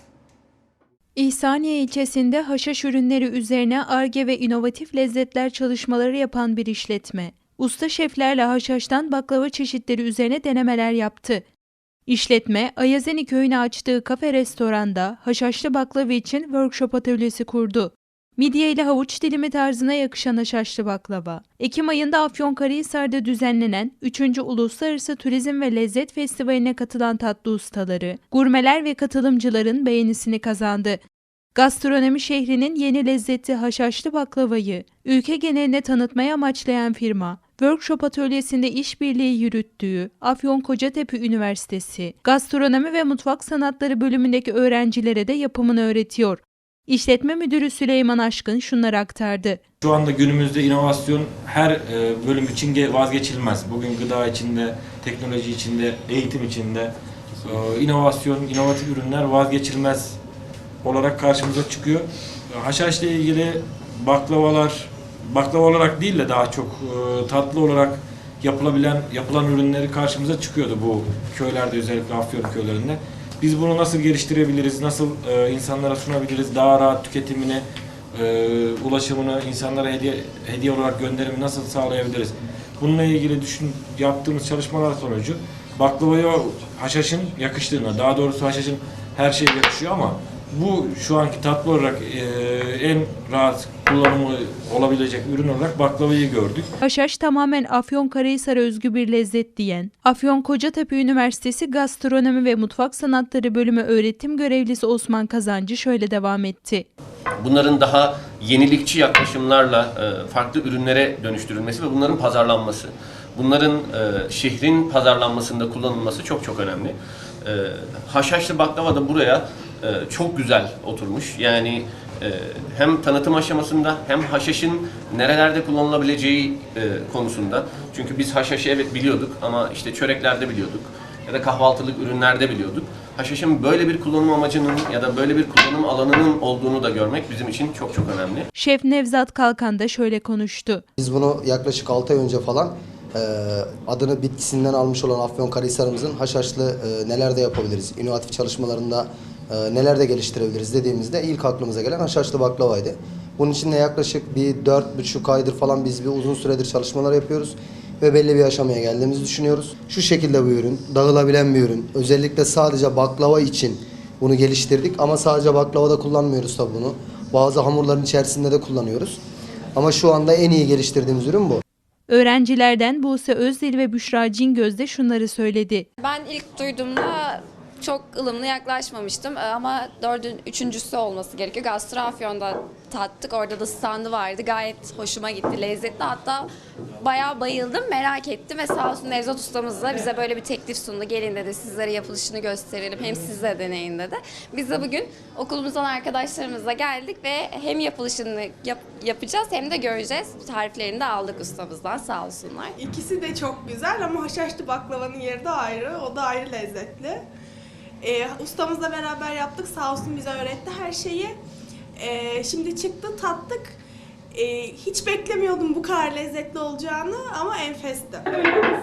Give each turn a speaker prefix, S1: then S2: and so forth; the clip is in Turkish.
S1: İhsaniye ilçesinde haşhaş ürünleri üzerine ARGE ve inovatif lezzetler çalışmaları yapan bir işletme. Usta şeflerle haşhaştan baklava çeşitleri üzerine denemeler yaptı. İşletme, Ayazeni köyüne açtığı kafe restoranda haşhaşlı baklava için workshop atölyesi kurdu. Midye ile havuç dilimi tarzına yakışan haşhaşlı baklava. Ekim ayında Afyonkarahisar'da düzenlenen 3. Uluslararası Turizm ve Lezzet Festivali'ne katılan tatlı ustaları, gurmeler ve katılımcıların beğenisini kazandı. Gastronomi şehrinin yeni lezzeti haşhaşlı baklavayı ülke geneline tanıtmaya amaçlayan firma, workshop atölyesinde işbirliği yürüttüğü Afyon Kocatepe Üniversitesi Gastronomi ve Mutfak Sanatları bölümündeki öğrencilere de yapımını öğretiyor. İşletme Müdürü Süleyman Aşkın şunları aktardı.
S2: Şu anda günümüzde inovasyon her e, bölüm için ge- vazgeçilmez. Bugün gıda içinde, teknoloji içinde, eğitim içinde e, inovasyon, inovatif ürünler vazgeçilmez olarak karşımıza çıkıyor. Haşhaşla ilgili baklavalar, baklava olarak değil de daha çok e, tatlı olarak yapılabilen, yapılan ürünleri karşımıza çıkıyordu bu köylerde özellikle Afyon köylerinde. Biz bunu nasıl geliştirebiliriz, nasıl e, insanlara sunabiliriz, daha rahat tüketimini, e, ulaşımını, insanlara hediye, hediye olarak gönderimi nasıl sağlayabiliriz? Bununla ilgili düşün, yaptığımız çalışmalar sonucu baklavaya haşhaşın yakıştığına, daha doğrusu haşhaşın her şeye yakışıyor ama bu şu anki tatlı olarak e, en rahat kullanımı olabilecek ürün olarak baklavayı gördük.
S1: Haşhaş tamamen Afyonkarahisar'a özgü bir lezzet diyen, Afyon Kocatepe Üniversitesi Gastronomi ve Mutfak Sanatları Bölümü öğretim görevlisi Osman Kazancı şöyle devam etti.
S3: bunların daha yenilikçi yaklaşımlarla e, farklı ürünlere dönüştürülmesi ve bunların pazarlanması. Bunların e, şehrin pazarlanmasında kullanılması çok çok önemli. E, Haşhaşlı baklava da buraya e, çok güzel oturmuş. Yani e, hem tanıtım aşamasında hem haşhaşın nerelerde kullanılabileceği e, konusunda. Çünkü biz haşhaşı evet biliyorduk ama işte çöreklerde biliyorduk ya da kahvaltılık ürünlerde biliyorduk. Haşhaşın böyle bir kullanım amacının ya da böyle bir kullanım alanının olduğunu da görmek bizim için çok çok önemli.
S1: Şef Nevzat Kalkan da şöyle konuştu.
S4: Biz bunu yaklaşık 6 ay önce falan adını bitkisinden almış olan Afyonkarahisar'ımızın haşhaşlı e, neler de yapabiliriz, inovatif çalışmalarında e, neler de geliştirebiliriz dediğimizde ilk aklımıza gelen haşhaşlı baklavaydı. Bunun için de yaklaşık bir dört buçuk aydır falan biz bir uzun süredir çalışmalar yapıyoruz ve belli bir aşamaya geldiğimizi düşünüyoruz. Şu şekilde bu ürün, dağılabilen bir ürün. Özellikle sadece baklava için bunu geliştirdik ama sadece baklavada kullanmıyoruz tabii bunu. Bazı hamurların içerisinde de kullanıyoruz. Ama şu anda en iyi geliştirdiğimiz ürün bu.
S1: Öğrencilerden Buse Özdil ve Büşra Cingöz de şunları söyledi.
S5: Ben ilk duyduğumda çok ılımlı yaklaşmamıştım Ee, ama dördün üçüncüsü olması gerekiyor. Gastrafyon'da tattık. Orada da standı vardı. Gayet hoşuma gitti. Lezzetli. Hatta bayağı bayıldım. Merak ettim ve sağ olsun Nevzat ustamız da bize böyle bir teklif sundu. Gelin dedi sizlere yapılışını gösterelim. Hem siz de deneyin dedi. Biz de bugün okulumuzdan arkadaşlarımızla geldik ve hem yapılışını yap- yapacağız hem de göreceğiz. Tariflerini de aldık ustamızdan sağ olsunlar.
S6: İkisi de çok güzel ama haşhaşlı baklavanın yeri de ayrı. O da ayrı lezzetli. Ee, ustamızla beraber yaptık. Sağ olsun bize öğretti her şeyi. Ee, şimdi çıktı tattık. Ee, hiç beklemiyordum bu kadar lezzetli olacağını ama enfesti.